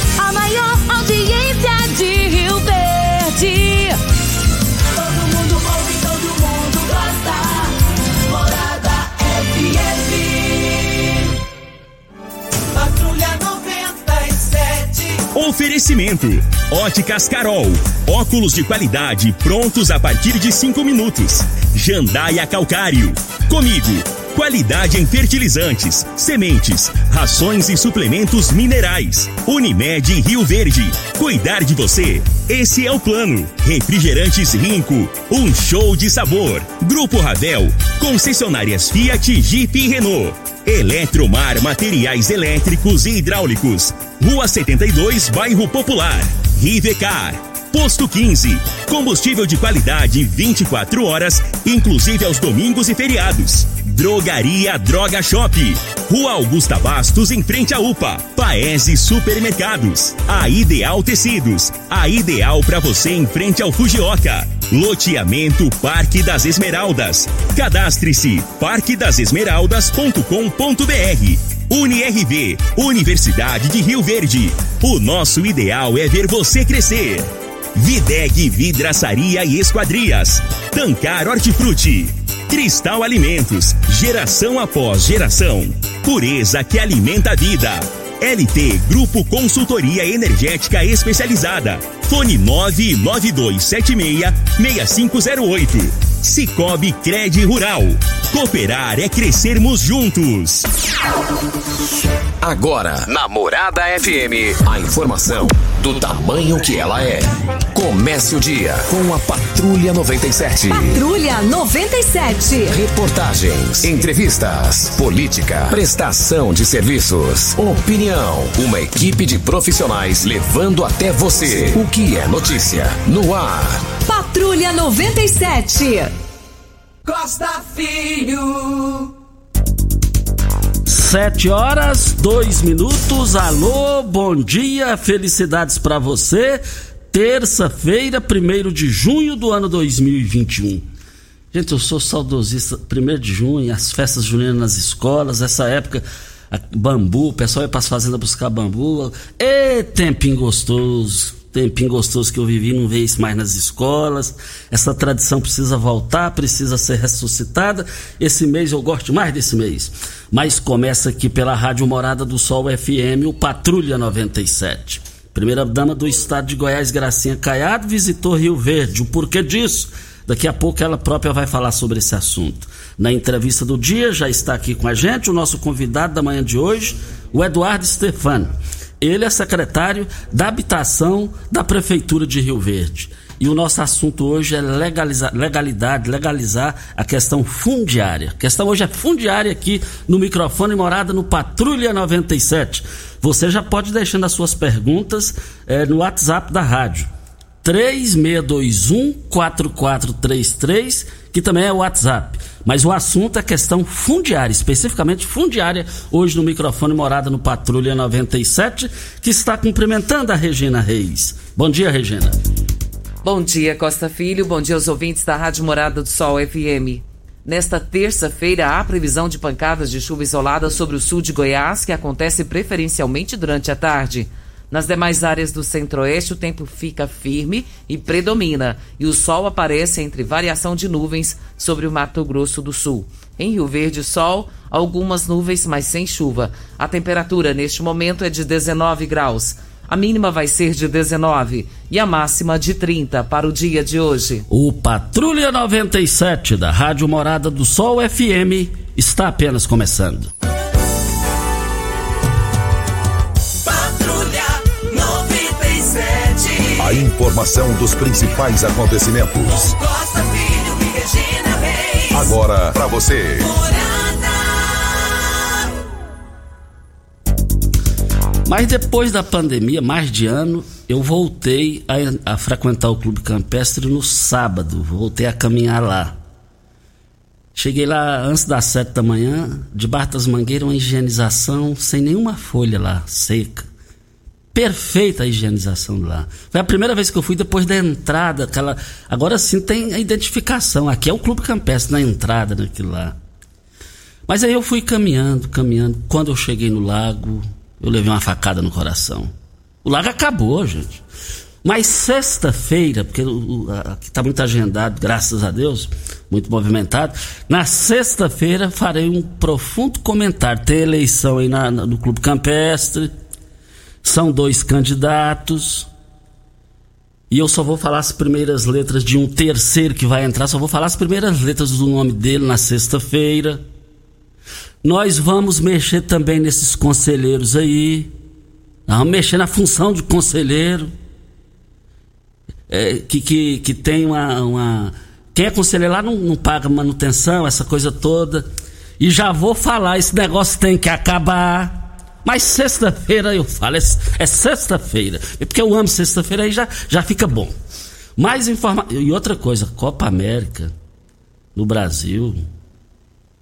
Oferecimento: Óticas Carol. Óculos de qualidade prontos a partir de cinco minutos. Jandaia Calcário. Comigo. Qualidade em fertilizantes, sementes, rações e suplementos minerais. Unimed Rio Verde. Cuidar de você. Esse é o plano. Refrigerantes Rinco. Um show de sabor. Grupo Ravel. Concessionárias Fiat, Jeep e Renault. Eletromar Materiais Elétricos e Hidráulicos. Rua 72, Bairro Popular. Rivecar. Posto 15. Combustível de qualidade 24 horas, inclusive aos domingos e feriados. Drogaria Droga Shop. Rua Augusta Bastos, em frente à UPA. Paese Supermercados. A Ideal Tecidos. A ideal para você em frente ao Fujioka. Loteamento Parque das Esmeraldas. Cadastre-se parquedasesmeraldas.com.br. UniRV, Universidade de Rio Verde. O nosso ideal é ver você crescer. Videg Vidraçaria e Esquadrias. Tancar Hortifruti. Cristal Alimentos. Geração após geração. Pureza que alimenta a vida. LT Grupo Consultoria Energética Especializada. Fone 99276-6508. Cicobi Cred Rural. Cooperar é crescermos juntos. Agora, na Morada FM, a informação do tamanho que ela é. Comece o dia com a Patrulha 97. Patrulha 97. Reportagens, entrevistas, política, prestação de serviços, opinião. Uma equipe de profissionais levando até você o que é notícia. No ar. Patrulha 97. Costa Filho. Sete horas, dois minutos. Alô, bom dia, felicidades para você. Terça-feira, 1 de junho do ano 2021. Gente, eu sou saudosista. 1 de junho, as festas juninas nas escolas, essa época, bambu, o pessoal ia para as fazendas buscar bambu. E tempinho gostoso. Tempinho gostoso que eu vivi, não vejo isso mais nas escolas. Essa tradição precisa voltar, precisa ser ressuscitada. Esse mês eu gosto mais desse mês. Mas começa aqui pela Rádio Morada do Sol FM, o Patrulha 97. Primeira dama do estado de Goiás, Gracinha Caiado, visitou Rio Verde. O porquê disso? Daqui a pouco ela própria vai falar sobre esse assunto. Na entrevista do dia, já está aqui com a gente o nosso convidado da manhã de hoje, o Eduardo Stefano. Ele é secretário da Habitação da Prefeitura de Rio Verde. E o nosso assunto hoje é legalizar, legalidade, legalizar a questão fundiária. A questão hoje é fundiária aqui no microfone morada no Patrulha 97. Você já pode deixando as suas perguntas eh, no WhatsApp da rádio. 3621-4433, que também é o WhatsApp. Mas o assunto é questão fundiária, especificamente fundiária, hoje no microfone Morada no Patrulha 97, que está cumprimentando a Regina Reis. Bom dia, Regina. Bom dia, Costa Filho. Bom dia aos ouvintes da Rádio Morada do Sol FM. Nesta terça-feira, há previsão de pancadas de chuva isolada sobre o sul de Goiás, que acontece preferencialmente durante a tarde. Nas demais áreas do centro-oeste, o tempo fica firme e predomina, e o sol aparece entre variação de nuvens sobre o Mato Grosso do Sul. Em Rio Verde, sol, algumas nuvens, mas sem chuva. A temperatura neste momento é de 19 graus. A mínima vai ser de 19 e a máxima de 30 para o dia de hoje. O Patrulha 97 da Rádio Morada do Sol FM está apenas começando. Informação dos principais acontecimentos. Costa Filho e Regina Reis. Agora para você. Mas depois da pandemia, mais de ano, eu voltei a, a frequentar o Clube Campestre no sábado. Voltei a caminhar lá. Cheguei lá antes das sete da manhã, debaixo das mangueiras, uma higienização sem nenhuma folha lá, seca. Perfeita a higienização lá. Foi a primeira vez que eu fui depois da entrada, aquela. Agora sim tem a identificação. Aqui é o Clube Campestre na entrada daquilo lá. Mas aí eu fui caminhando, caminhando. Quando eu cheguei no lago, eu levei uma facada no coração. O lago acabou, gente. Mas sexta-feira, porque aqui está muito agendado, graças a Deus, muito movimentado. Na sexta-feira farei um profundo comentário. Tem eleição aí na, na, no Clube Campestre. São dois candidatos. E eu só vou falar as primeiras letras de um terceiro que vai entrar, só vou falar as primeiras letras do nome dele na sexta-feira. Nós vamos mexer também nesses conselheiros aí. Vamos mexer na função de conselheiro. É, que, que, que tem uma, uma. Quem é conselheiro lá não, não paga manutenção, essa coisa toda. E já vou falar, esse negócio tem que acabar. Mas sexta-feira eu falo, é, é sexta-feira. É porque eu amo sexta-feira, aí já, já fica bom. Mais informação. E outra coisa, Copa América no Brasil.